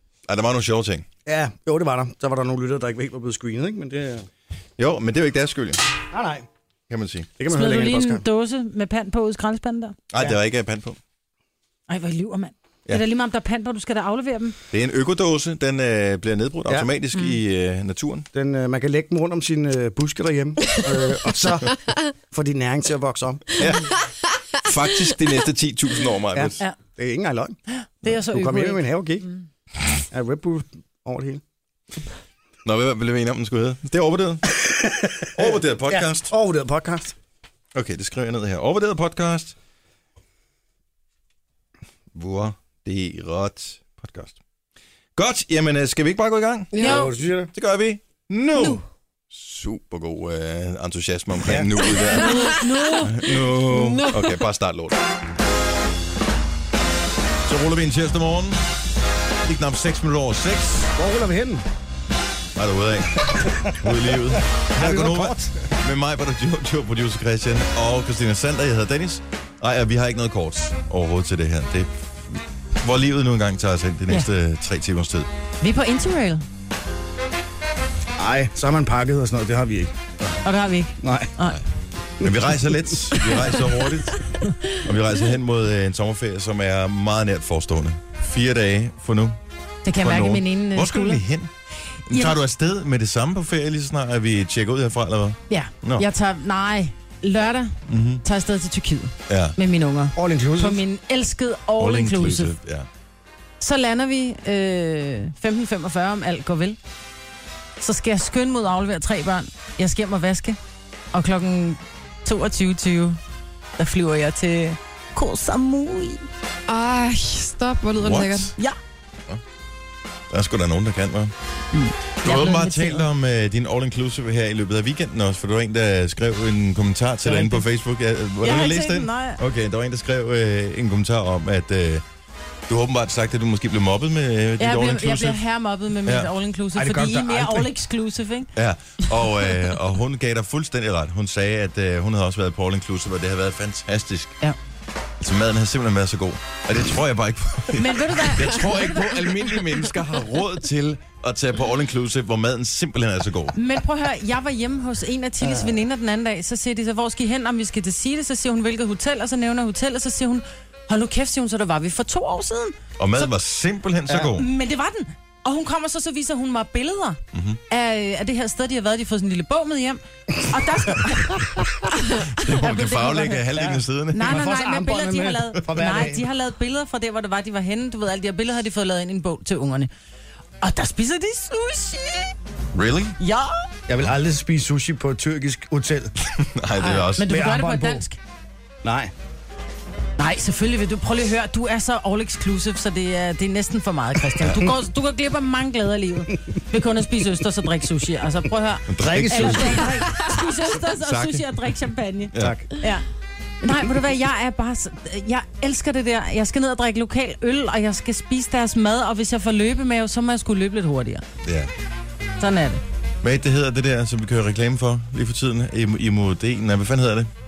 Ej, der var nogle sjove ting. Ja, jo, det var der. Der var der nogle lyttere, der ikke helt var blevet screenet, ikke? Men det... øh, Jo, men det er jo ikke deres skyld, jo, Nej, nej. kan man sige. Det kan man Smed høre du længere i lige en podcast. dåse med pand på ud i skraldespanden der? Nej, Ja. det var ikke øh, pant på. Ej, hvor I lyver, mand. Ja. Ja. Det er da lige meget, om der er pand på, du skal da aflevere dem. Det er en økodåse. Den øh, bliver nedbrudt Ja. Mhm. automatisk Mm. i øh, naturen. Den, øh, man kan lægge den rundt om sine øh, buske derhjemme, øh, og så få din næring til at vokse om. Ja. Faktisk de næste 10.000 år, Maja. Ja. Ja. Ja. Det er ikke engang løgn. Det er så Du kom øko, hjem i min ikke? have og gik. Mm. Er Red Bull over det hele. Nå, hvad blev vi enige om, den skulle hedde? Det er overvurderet. overvurderet podcast. Ja, overvurderet podcast. Okay, det skriver jeg ned her. Overvurderet podcast. Hvor det er ret podcast. Godt, jamen øh, skal vi ikke bare gå i gang? Jo. det synes jeg da. Det gør vi nu. Nu. nu. Super god øh, entusiasme omkring ja. nu. Der. nu. nu. Okay, bare start lort. Så ruller vi en tirsdag morgen. Det er knap 6 minutter over 6. Hvor ruller vi hen? Nej, du er ude af. Ude i livet. Her er det var Gunova. kort. Med mig var der Jojo, producer Christian og Christina Sander. Jeg hedder Dennis. Nej, og vi har ikke noget kort overhovedet til det her. Det er- hvor livet nu engang tager os hen de næste ja. tre timers tid. Vi er på Interrail, Nej, så har man pakket og sådan noget. Det har vi ikke. og det har vi ikke. Nej. Men vi rejser lidt, vi rejser hurtigt, og vi rejser hen mod øh, en sommerferie, som er meget nært forestående. Fire dage for nu. Det kan jeg for mærke i nogen. min ene øh, Hvor skal du skulder. lige hen? Jamen. Tager Jamen- du afsted med det samme på ferie, lige så snart at vi tjekker ud herfra, eller hvad? Ja, Nå. jeg tager, nej, lørdag Mm-hmm. tager jeg afsted til Tyrkiet Ja. med mine unger. All inclusive. På min elskede all, all inclusive. inclusive. Ja. Så lander vi øh, 15.45, om alt går vel. Så skal jeg skynde mod at aflevere tre børn. Jeg skal hjem og vaske. Og klokken 22.20, der flyver jeg til Koh Samui. Ej, stop, hvor lyder det What? lækkert. Ja. Nå. Der er sgu da nogen, der kan, hva'? Du Mm. Jeg har er blevet åbenbart inviteret. talt om øh, din all-inclusive her i løbet af weekenden også, for du var en, der skrev en kommentar til Det dig er inde på rigtigt. Facebook. Ja, hvordan Jeg har ikke læst set den, nej. Okay, der var en, der skrev øh, en kommentar om, at øh, du har åbenbart sagt, at du måske blev mobbet med øh, dit Jeg bliver, jeg all-inclusive. bliver hermobbet med mit Ja. ja. all inclusive, Ej, det gør fordi I du er da mere aldrig. all exclusive, ikke? Ja, og, øh, og hun gav dig fuldstændig ret. Hun sagde, at øh, hun havde også været på all-inclusive, og det havde været fantastisk. Ja. Altså, maden har simpelthen været så god. Og det tror jeg bare ikke på. Men ved du hvad? Jeg tror ikke på, at almindelige mennesker har råd til at tage på all-inclusive, hvor maden simpelthen er så god. Men prøv at høre, jeg var hjemme hos en af Tilles veninder den anden dag, så siger de så, hvor skal I hen, om vi skal til Sile, så siger hun, hvilket hotel, og så nævner hotel, og så siger hun, hold nu kæft, siger hun, så der var vi for to år siden. Og maden var simpelthen så god. Men det var den. Og hun kommer så, så viser hun mig billeder Mhm. af, af det her sted, de har været. De har fået sådan en lille bog med hjem. Og der skal... Det må man Ja, men kan det må faglægge man- halvdelen ja. af siderne. Nej, Man nej, får også nej, men armbåndet billeder, de har med lavet... fra hver Nej, dag. de har lavet billeder fra der, hvor det var, de var henne. Du ved, alle de her billeder har de fået lavet ind i en bog til ungerne. Og der spiser de sushi. Really? Ja. Jeg vil aldrig spise sushi på et tyrkisk hotel. Nej, det er også... Men du Med gør det på armbånd på. dansk. Nej. Nej, selvfølgelig vil du. Prøv lige at høre, du er så all exclusive, så det er, det er næsten for meget, Christian. Du går, du går glip af mange glæder i livet ved kun at spise østers og drikke sushi. Altså, prøv at høre. Drikke Drikkes- Eller, sushi. spise østers og Sake. sushi og drikke champagne. Ja. Tak. Ja. Nej, må du være, jeg er bare... så- Jeg elsker det der. Jeg skal ned og drikke lokal øl, og jeg skal spise deres mad, og hvis jeg får løbemave, så må jeg skulle løbe lidt hurtigere. Ja. Sådan er det. Hvad er det, det hedder det der, som vi kører reklame for lige for tiden? Im- Imodén? Nej, hvad fanden hedder det?